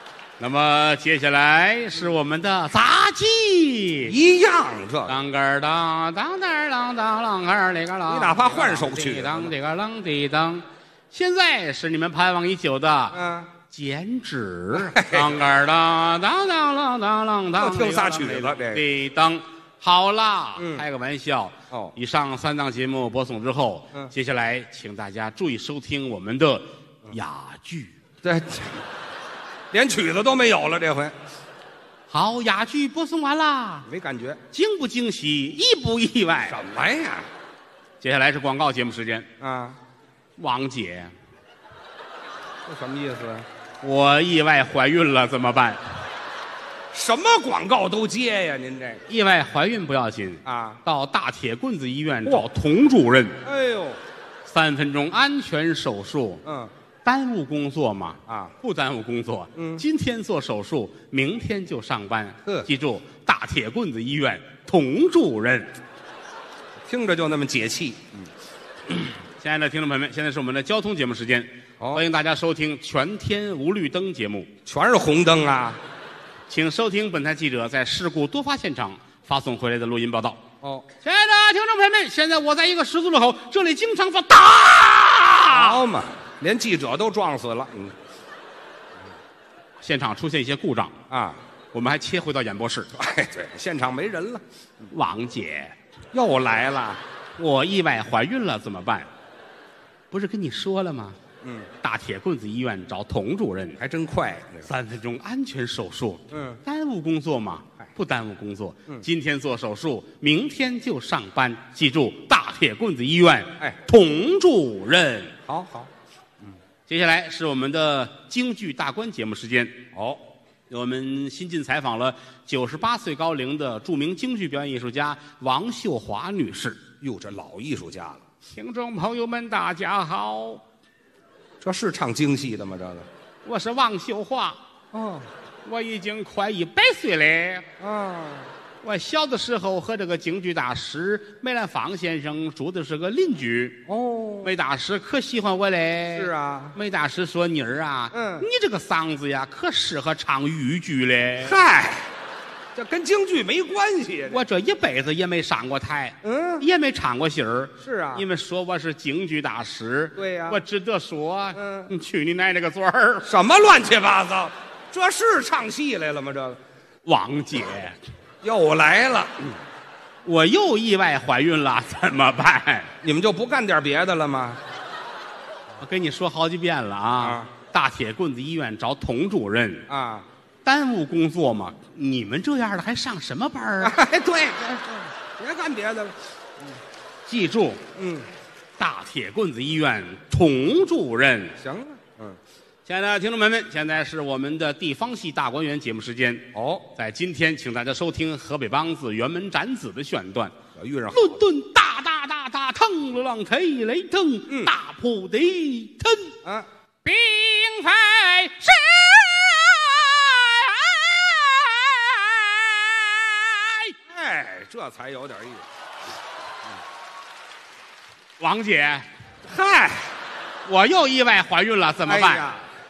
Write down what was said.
那么接下来是我们的杂技。一样这个当杆儿当当当儿啷当啷杆儿里个啷，你哪怕换首曲当这个啷滴当。现在是你们盼望已久的嗯，剪 纸，当杆儿当当当啷当啷当，就听仨曲子这个滴当。好啦嗯，开个玩笑。哦以上三档节目播送之后，嗯接下来请大家注意收听我们的哑剧。这连曲子都没有了，这回好，哑剧播送完啦，没感觉。惊不惊喜，意不意外？什么呀？接下来是广告节目时间。啊，王姐，这什么意思？啊我意外怀孕了，怎么办？什么广告都接呀？您这个意外怀孕不要紧，啊，到大铁棍子医院哇找童主任，哎呦，三分钟安全手术，嗯耽误工作吗？啊，不耽误工作。嗯今天做手术，明天就上班。呵记住，大铁棍子医院童主任。听着就那么解气。亲爱的听众朋友们，现在是我们的交通节目时间，好欢迎大家收听全天无绿灯节目。全是红灯啊！请收听本台记者在事故多发现场发送回来的录音报道。哦，亲爱的听众朋友们，现在我在一个十字路口，这里经常发打，好嘛，连记者都撞死了。嗯现场出现一些故障，啊，我们还切回到演播室。哎，对，现场没人了，王姐，又来了。我意外怀孕了，怎么办？不是跟你说了吗？嗯，大铁棍子医院找童主任，还真快。这个三分钟安全手术。嗯，耽误工作吗哎？不耽误工作。嗯今天做手术，明天就上班。记住，大铁棍子医院，哎童主任。好好。接下来是我们的京剧大观节目时间。哦，我们新近采访了九十八岁高龄的著名京剧表演艺术家王秀华女士。哟，这老艺术家了，听众朋友们，大家好，这是唱京戏的吗？这个？我是王秀华，哦我已经快一百岁了。啊，我小的时候和这个京剧大师梅兰芳先生住的是个邻居，哦，梅大师可喜欢我嘞。是啊梅大师说：“妮儿啊，嗯你这个嗓子呀，可适合唱豫剧嘞。嗨，这跟京剧没关系呀。这我这一辈子也没上过台，嗯，也没唱过戏儿。是啊你们说我是京剧大师，对呀我值得说。嗯你去你奶奶个嘴儿，什么乱七八糟？这是唱戏来了吗？这个王姐，又来了，我又意外怀孕了，怎么办？你们就不干点别的了吗？ 我跟你说好几遍了啊，啊大铁棍子医院找童主任，啊，耽误工作嘛。你们这样的还上什么班儿啊？ 哎，对，别干别的了。记住，嗯，大铁棍子医院童主任。行了，嗯，亲爱的听众朋友们，现在是我们的地方戏大观园节目时间。哦，在今天，请大家收听河北梆子辕门斩子的选段。遇上论顿大大大大腾了浪忒雷腾，嗯大铺的腾，啊，并非是。哎，这才有点意思。王姐，嗨，我又意外怀孕了，怎么哎办？呀